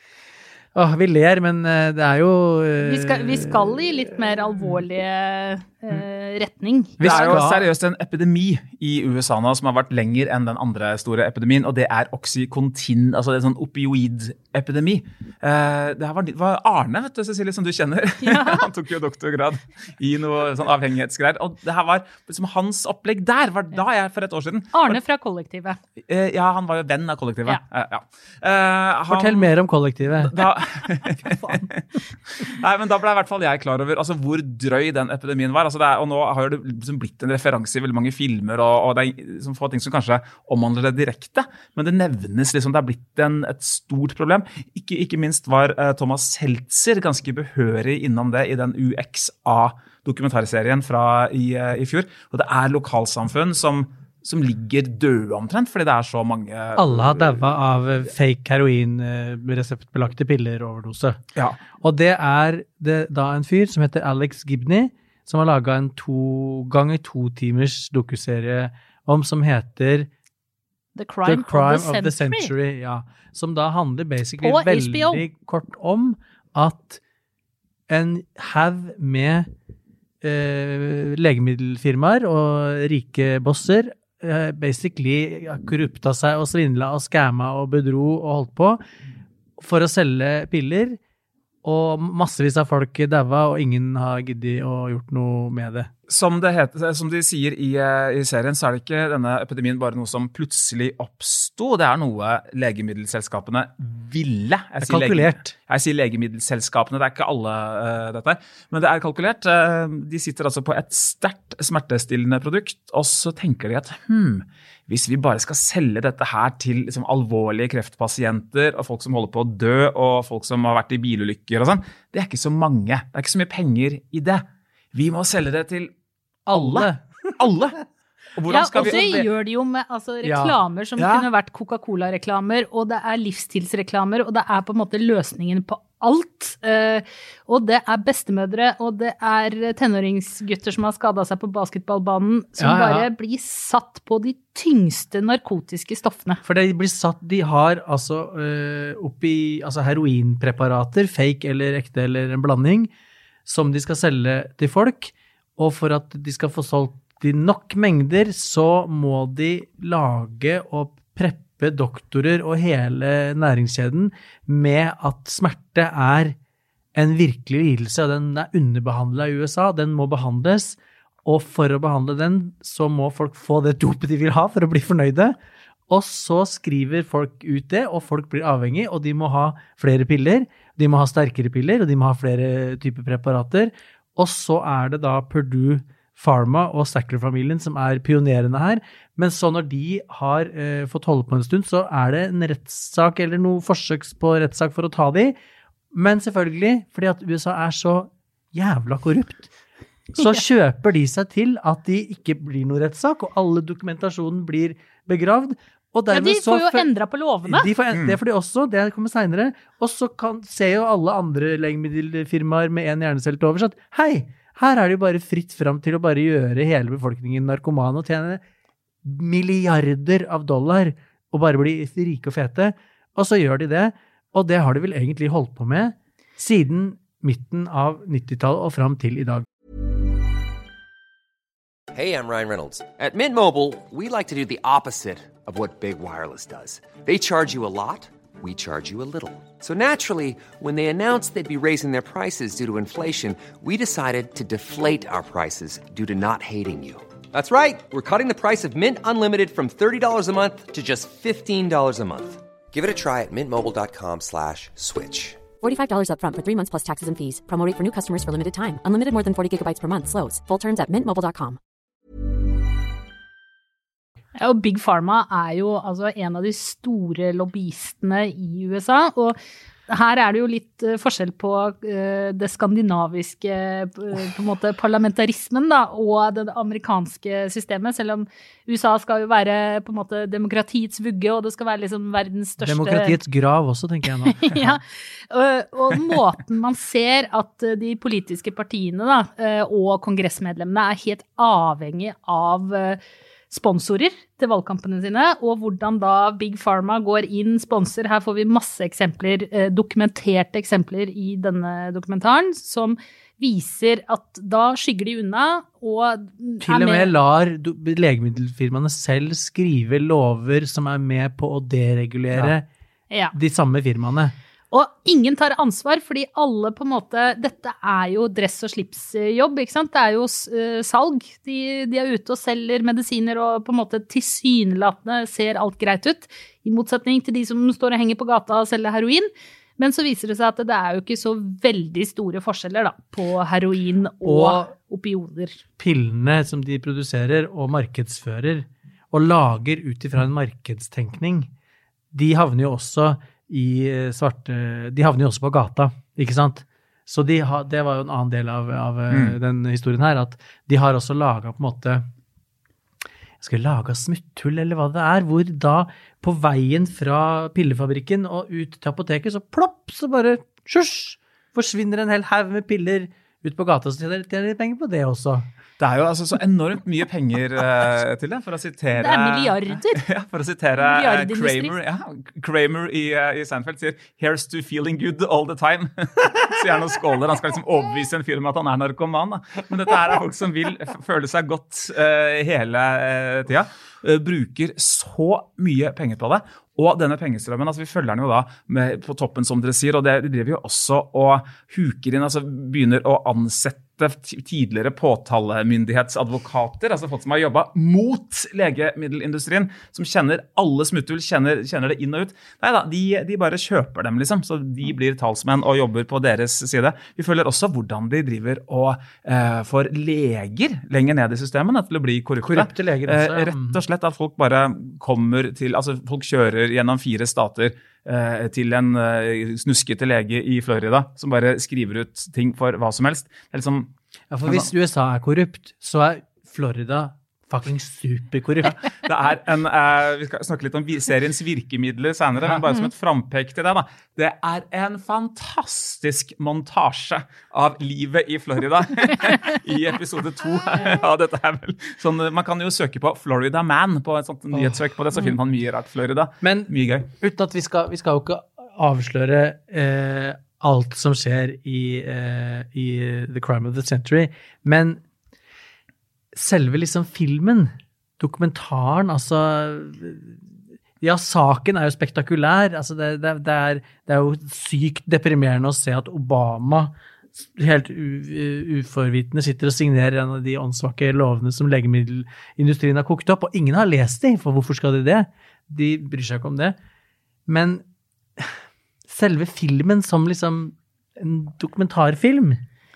Åh, vi ler, men eh, det er jo uh, Vi skal, vi skal i litt mer alvorlige eh, retning. Det er jo seriøst en epidemi i USA nå som har vært lenger enn den andre store epidemien, og det er Oxycontin, altså en sånn opioidepidemi. Eh, det her var, var Arne, vet du, Cecilie, som du kjenner. Han tok jo doktorgrad i noe sånn avhengighetsgreier. Og det her var liksom hans opplegg der, var da jeg for et år siden. Arne fra kollektivet. Eh, ja, han var jo venn av kollektivet. Ja. Eh, ja. Eh, han- Fortell mer om kollektivet. da, Nei, men da ble i hvert fall jeg klar over altså, hvor drøy den epidemien var. Altså, er, og nå har det liksom blitt en referanse i veldig mange filmer, og, og det er liksom få ting som kanskje omhandler det direkte, men det nevnes liksom, det er blitt en, et stort problem. Ikke, ikke minst var uh, Thomas Seltzer ganske behørig innom det i den UXA-dokumentarserien fra i, uh, i fjor. Og det er lokalsamfunn som, som ligger døde omtrent, fordi det er så mange Alle har daua av eh, fake heroinreseptbelagte piller-overdose. Ja. Og det er det da en fyr som heter Alex Gibney, som har laga en to ganger to timers dokuserie om som heter The Crime, The Crime of the Century. ja. Som da handler basically På veldig HBO. kort om at en haug med eh, legemiddelfirmaer og rike bosser eh, basically korrupta seg og svindla og skamma og bedro og holdt på for å selge piller. Og massevis av folk daua, og ingen har giddet å gjort noe med det. Som, det heter, som de sier i, eh, i serien, så er det ikke denne epidemien bare noe som plutselig oppsto. Det er noe legemiddelselskapene ville. Jeg Det er sier kalkulert. Jeg sier legemiddelselskapene, det er ikke alle uh, dette her. Men det er kalkulert. Uh, de sitter altså på et sterkt smertestillende produkt, og så tenker de at hm, hvis vi bare skal selge dette her til liksom, alvorlige kreftpasienter og folk som holder på å dø, og folk som har vært i bilulykker og sånn, det er ikke så mange. Det er ikke så mye penger i det. Vi må selge det til alle. Alle! Og Ja, og så gjør de jo med altså, reklamer som Ja. kunne vært Coca-Cola-reklamer, og det er livsstilsreklamer, og det er på en måte løsningen på alt. Eh, og det er bestemødre, og det er tenåringsgutter som har skada seg på basketballbanen, som Ja, ja, bare blir satt på de tyngste narkotiske stoffene. For de blir satt De har altså øh, oppi altså heroinpreparater, fake eller ekte eller en blanding, som de skal selge til folk. Og for at de skal få solgt i nok mengder, så må de lage og preppe doktorer og hele næringskjeden med at smerte er en virkelig lidelse, og den er underbehandla i USA. Den må behandles. Og for å behandle den, så må folk få det dopet de vil ha for å bli fornøyde. Og så skriver folk ut det, og folk blir avhengig, og de må ha flere piller. De må ha sterkere piller, og de må ha flere typer preparater. Og så er det da Purdue Pharma og Sackler-familien som er pionerene her. Men så når de har eh, fått holde på en stund, så er det en rettssak eller noe forsøk på rettssak for å ta de. Men selvfølgelig, fordi at USA er så jævla korrupt, så kjøper de seg til at de ikke blir noe rettssak, og alle dokumentasjonen blir begravd. Og Ja, de så får jo endra på lovene. de får mm. Det får de også, det kommer seinere. Og så kan, ser jo alle andre legemiddelfirmaer med én hjernecelle til overs at hei, her er det jo bare fritt fram til å bare gjøre hele befolkningen narkoman og tjene milliarder av dollar og bare bli rike og fete. Og så gjør de det, og det har de vel egentlig holdt på med siden midten av 90-tallet og fram til i dag. Hey, I'm Ryan Reynolds. At Mint Mobile, we like to do the opposite of what Big Wireless does. They charge you a lot, we charge you a little. So naturally, when they announced they'd be raising their prices due to inflation, we decided to deflate our prices due to not hating you. That's right. We're cutting the price of Mint Unlimited from $30 a month to just $15 a month. Give it a try at mintmobile.com slash switch. $45 upfront for three months plus taxes and fees. Promo rate for new customers for limited time. Unlimited more than 40 gigabytes per month. Slows. Full terms at mintmobile.com. Ja, og Big Pharma er jo altså en av de store lobbyistene i USA. Og her er det jo litt eh, forskjell på eh, det skandinaviske eh, på en måte parlamentarismen da, og det amerikanske systemet. Selv om USA skal jo være på en måte demokratiets vugge, og det skal være liksom verdens største Demokratiets grav også, tenker jeg nå. ja, og, og måten man ser at eh, de politiske partiene da, eh, og kongressmedlemmene er helt avhengig av eh, sponsorer til valgkampene sine, og hvordan da Big Pharma går inn, sponsor. Her får vi masse eksempler, eh, dokumenterte eksempler i denne dokumentaren, som viser at da skygger de unna og Til og med lar legemiddelfirmaene selv skrive lover som er med på å deregulere ja. de samme firmaene. Og ingen tar ansvar, fordi alle på en måte Dette er jo dress og slips-jobb, ikke sant? Det er jo eh, salg. De, de er ute og selger medisiner og på en måte tilsynelatende ser alt greit ut. I motsetning til de som står og henger på gata og selger heroin. Men så viser det seg at det er jo ikke så veldig store forskjeller da, på heroin og, Og- opioder. Pillene som de produserer og markedsfører, og lager ut ifra en markedstenkning, de havner jo også i eh, svarte De havner jo også på gata, ikke sant? Så de har, det var jo en annen del av, av mm. den historien her, at de har også laga på en måte jeg skal lage smutthull, eller hva det er, hvor da på veien fra pillefabrikken og ut til apoteket, så plopp, så bare sjusj, forsvinner en hel haug med piller ut på gata, så tjener de penger på det også. Det er jo altså så enormt mye penger uh, til det, for å sitere Det er milliarder. Ja, for å sitere eh, Kramer, ja, Kramer i, uh, i Seinfeld sier 'Here's to feeling good all the time'. Han og skåler. Han skal liksom overbevise en fyr om at han er narkoman. Da. Men dette er folk som vil føle seg godt uh, hele tida. bruker så mye penger på det. Og denne pengestrømmen, altså vi følger den jo da med, på toppen, som dere sier. Og det, de driver jo også og huker inn, altså begynner å ansette ti- tidligere påtalemyndighetsadvokater, altså folk som har jobba mot legemiddelindustrien, som kjenner alle smutthull, kjenner, kjenner det inn og ut. Nei da, de, de bare kjøper dem, liksom. Så de blir talsmenn og jobber på deres side. Vi følger også hvordan de driver og eh, får leger lenger ned i systemet da, til å bli korrupte. Korrupte leger også, Eh, ja. rett og slett at folk bare kommer til Altså, folk kjører gjennom fire stater eh, til en eh, snuskete lege i Florida som bare skriver ut ting for hva som helst. Det er liksom Ja, for hvis USA er korrupt, så er Florida fucking superkorrupt. Det er en uh, Vi skal snakke litt om seriens virkemidler senere, men bare som et frampek til det. da. Det er en fantastisk montasje av livet i Florida i episode to av dette her. vel. Sånn, man kan jo søke på 'Florida Man' på et sånt nyhetssøk på det, så finner man mye rart. Florida. Men Mye gøy. uten at vi skal, vi skal jo ikke avsløre eh, alt som skjer i, eh, i The Crime of the Century, men selve liksom filmen, dokumentaren, altså Ja, saken er jo spektakulær. Altså det, det, det, er, det er jo sykt deprimerende å se at Obama helt u- uforvitende sitter og signerer en av de åndssvake lovene som legemiddelindustrien har kokt opp, og ingen har lest dem, for hvorfor skal de det? de bryr seg ikke om det. Men selve filmen som liksom en dokumentarfilm